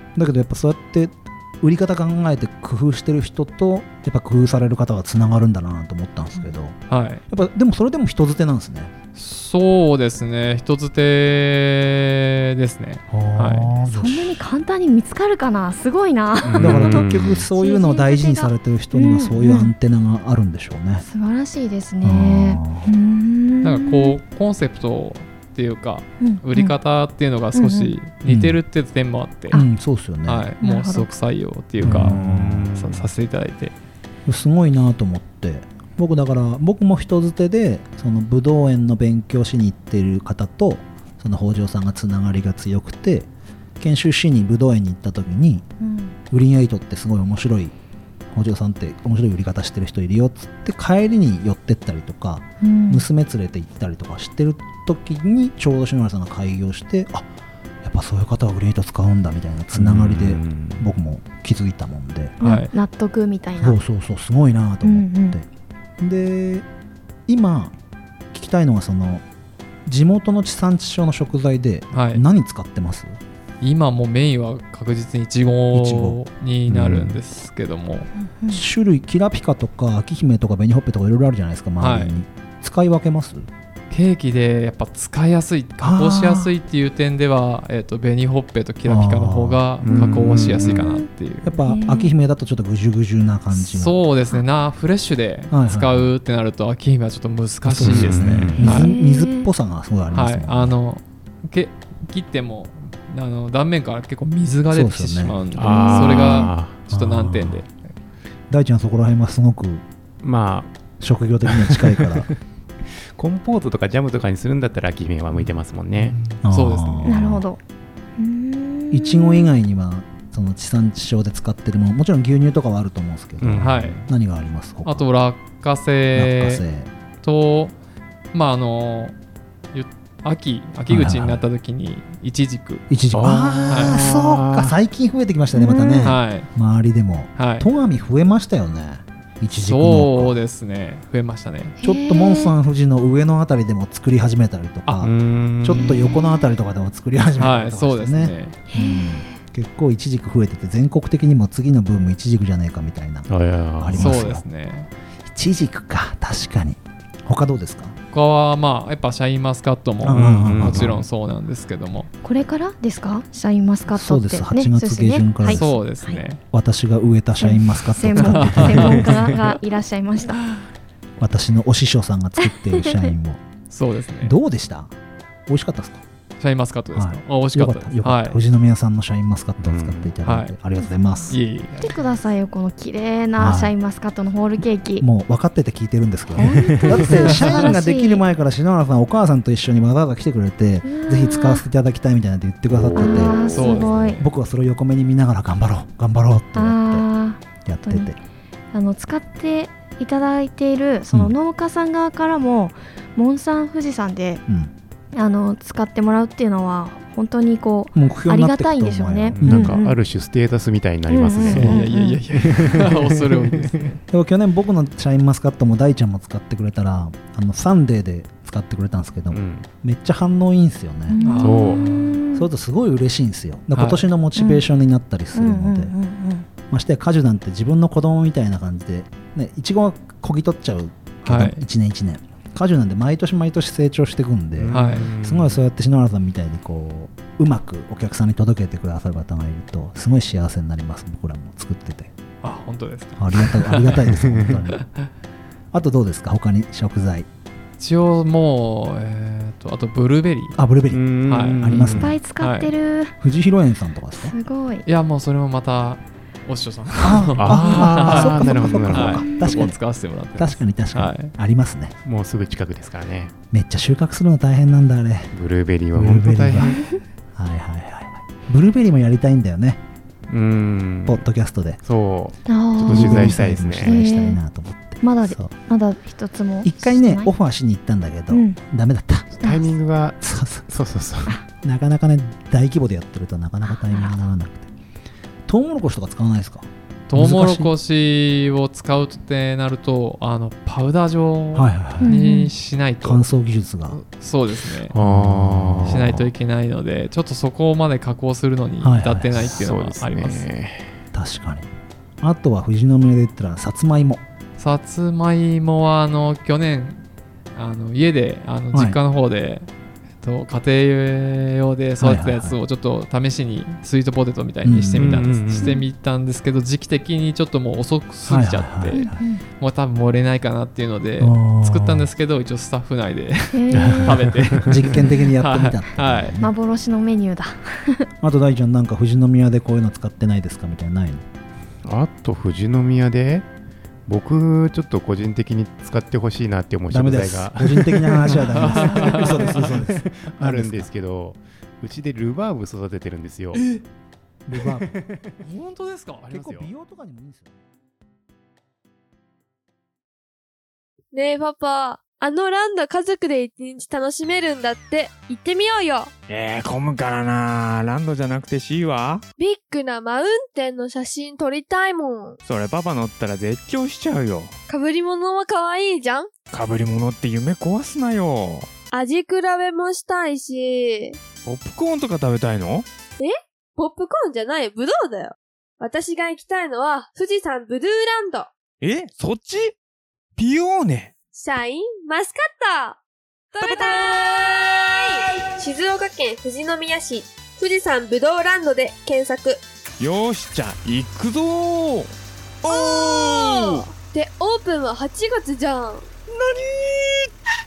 だけどやっぱそうやって売り方考えて工夫してる人とやっぱ工夫される方はつながるんだなと思ったんですけどやはいっぱでもそれでも人づてなんですねそうですね人づてですねはあーそんなに簡単に見つかるかなすごいなだから結局そういうのを大事にされてる人にはそういうアンテナがあるんでしょうね。素晴らしいですあねうーんなんかこうコンセプトっていうかうん売り方っていうのが少し似てるって点もあって、ーうん、そうですよね、はい、なもるうほど即採用っていうか、うんささせていただいてすごいなと思って僕だから僕も人づてでその武道園の勉強しに行ってる方とその北条さんがつながりが強くて研修しに武道園に行った時にうんウリンエイトってすごい面白い北条さんって面白い売り方してる人いるよっつって帰りに寄ってったりとか、うん娘連れて行ったりとかしてる時にちょうど篠原さんが開業してあやっぱそういう方はウリンエイト使うんだみたいなつながりで僕も気づいたもんで、なはい納得みたいなそうそうそうすごいなと思って、で今聞きたいのはその地元の地産地消の食材ではい、何使ってます、今もうメインは確実にイチいちゴごになるんですけども、うん種類キラピカとか秋姫とか紅ほっぺとかいろいろあるじゃないですか周りに、使い分けますケーキでやっぱ使いやすい加工しやすいっていう点では、えー、と紅ほっぺとキラピカの方が加工しやすいかなっていうやっぱね秋姫だとちょっとぐじゅぐじゅな感じがそうですねなフレッシュで使うってなると秋姫はちょっと難しいですねそうですね水,、はいへー水っぽさがすごいありまはすもんいね、、あのけ切ってもあの断面から結構水が出てきそうてですよしねまうんでそあーれがちょっと難点で大ちゃんそこら辺はすごくまあ職業的には近いから コンポートとかジャムとかにするんだったら秋姫は向いてますもんね。あーそうですねなるほどうーんいちご以外にはその地産地消で使ってるものもちろん牛乳とかはあると思うんですけど、うんはい何があります他あと落花落花生生とまああのゆ秋秋口になった時にいちじくいちじくあーああそうはかい最近増えてきましたねまたね、うんはい周りでもはい戸上増えましたよねいちじくそうのですね増えましたねちょっとモンサン富士の上のあたりでも作り始めたりとかあちちょっと横のあたりとかでも作り始めたはりいとかそうしでてすね、ねうん結構いちじく増えてて全国的にも次のブームいちじくじゃねえかみたいなあいやありますそようですねいちじくか確かに他どうですか他はまあやっぱシャインマスカットうんもうんうんうんもちろんそうなんですけどもこれからですかシャインマスカットって、ね、そうです8月下旬からですそうですはね私が植えたシャインマスカット専を使っ門ていた だいて専門家がいらっしゃいました。私のお師匠さんが作っているシャイ ンをそうですねどうでした美味しかったですかシャインマスカットですか、はいあ美味しよかっかたですよかったは富士宮さんのシャインマスカットを使っていただいて、うんありがとうございますいいえいえ見てくださいよこの綺麗なシャインマスカットのホールケーキ。もう分かってて聞いてるんですけど、本当で すだってシャインができる素晴らし前から篠原さんお母さんと一緒にわざわざ来てくれてうわーぜひ使わせていただきたいみたいなって言ってくださってあーてすごい。僕はそれを横目に見ながら頑張ろう頑張ろうって思っあてやっててああの使っていただいているそのうん農家さん側からも、モンサン富士山でうんあの使ってもらうっていうのは本当にこう目標になっていくとありがたいんでしょ思ううよねうんなんかある種ステータスみたいになりますうんいうんね。やいやいやい や恐れ多 いですねでも去年僕のシャインマスカットも大ちゃんも使ってくれたらあのサンデーで使ってくれたんですけど、うんめっちゃ反応いいんですよね、あそううそうんするとすごい嬉しいんですよだからは今い年のモチベーションになったりするので、うんうんうんましてや果樹なんて自分の子供みたいな感じでねいちごはこぎ取っちゃうけど、はい一年一年果樹なんで毎年毎年成長していくんで、はいすごいそうやって篠原さんみたいにこううまくお客さんに届けてくださる方がいるとすごい幸せになります僕らも作っててあ本当ですかありがたいありがたいです本当にあとどうですか他に食材一応もうえー、とあとブルーベリーあブルーベリー、うんはいありまいすっねぱい使ってる、藤広園さんとかですかすごい。いやもうそれもまたお師匠さんあーあーなるほそどっかそっなかそっるほはいか確かそこをに使わせてもらってます確かに確かに、はいありますねもうすぐ近くですからね。めっちゃ収穫するの大変なんだあれはいブルーベリーは本当大変。はいはいはいブルーベリーもやりたいんだよね、うんポッドキャストでそちょっと取材したいですね取材したいなと思ってまだでそうまだ一つも一回ねオフファーしに行ったんだけど、うんダメだったタイミングがそうそそうそうそううなかなかね大規模でやってるとなかなかタイミングが合わなくてトウモロコシとか使わないですかトウモロコシを使うってなるとあのパウはダーい状はいはい、うんにしないと、乾燥技術が、そうですねあしないといけないのでちょっとそこまで加工するのに至ってないっていうのそうがですあります,、ね確かにあとは富士宮で言ったらさつまいもさつまいもはあの去年あの家であのはい実家の方で、えっと、家庭用で育てたやつをちょっと試しにスイートポテトみたいにしてみたんでうんうんうんうんすしてみたんですけど時期的にちょっともう遅すぎちゃって、はいはいはいもう多分漏れないかなっていうのであー作ったんですけど一応スタッフ内で 食 えべて実験的にやってみたって、はいはい幻のメニューだあと大ちゃんなんか富士宮でこういうの使ってないですかみたいなのないのあと富士宮で僕ちょっと個人的に使ってほしいなって思うダ食メで材すが個人的な話はダ メです嘘です嘘ですあるんですけどうちでルバーブ育ててるんですよルバーブ本当ですかあり結ます構よ美容とかにもいいんですよねえパパ、あのランド家族で一日楽しめるんだって、行ってみようよえー、混むからなランドじゃなくて C はビッグなマウンテンの写真撮りたいもん。それパパ乗ったら絶叫しちゃうよ。被り物も可愛いじゃん被り物って夢壊すなよ。味比べもしたいし、ポップコーンとか食べたいのポップコーンじゃないよ、ブドウだよ。私が行きたいのは、富士山ブルーランド。えそっちピオーネシャインマスカット食べたーい静岡県富士宮市、富士山ブドウランドで検索。よーし、じゃあ行くぞーおーで、オープンは8月じゃん。オープン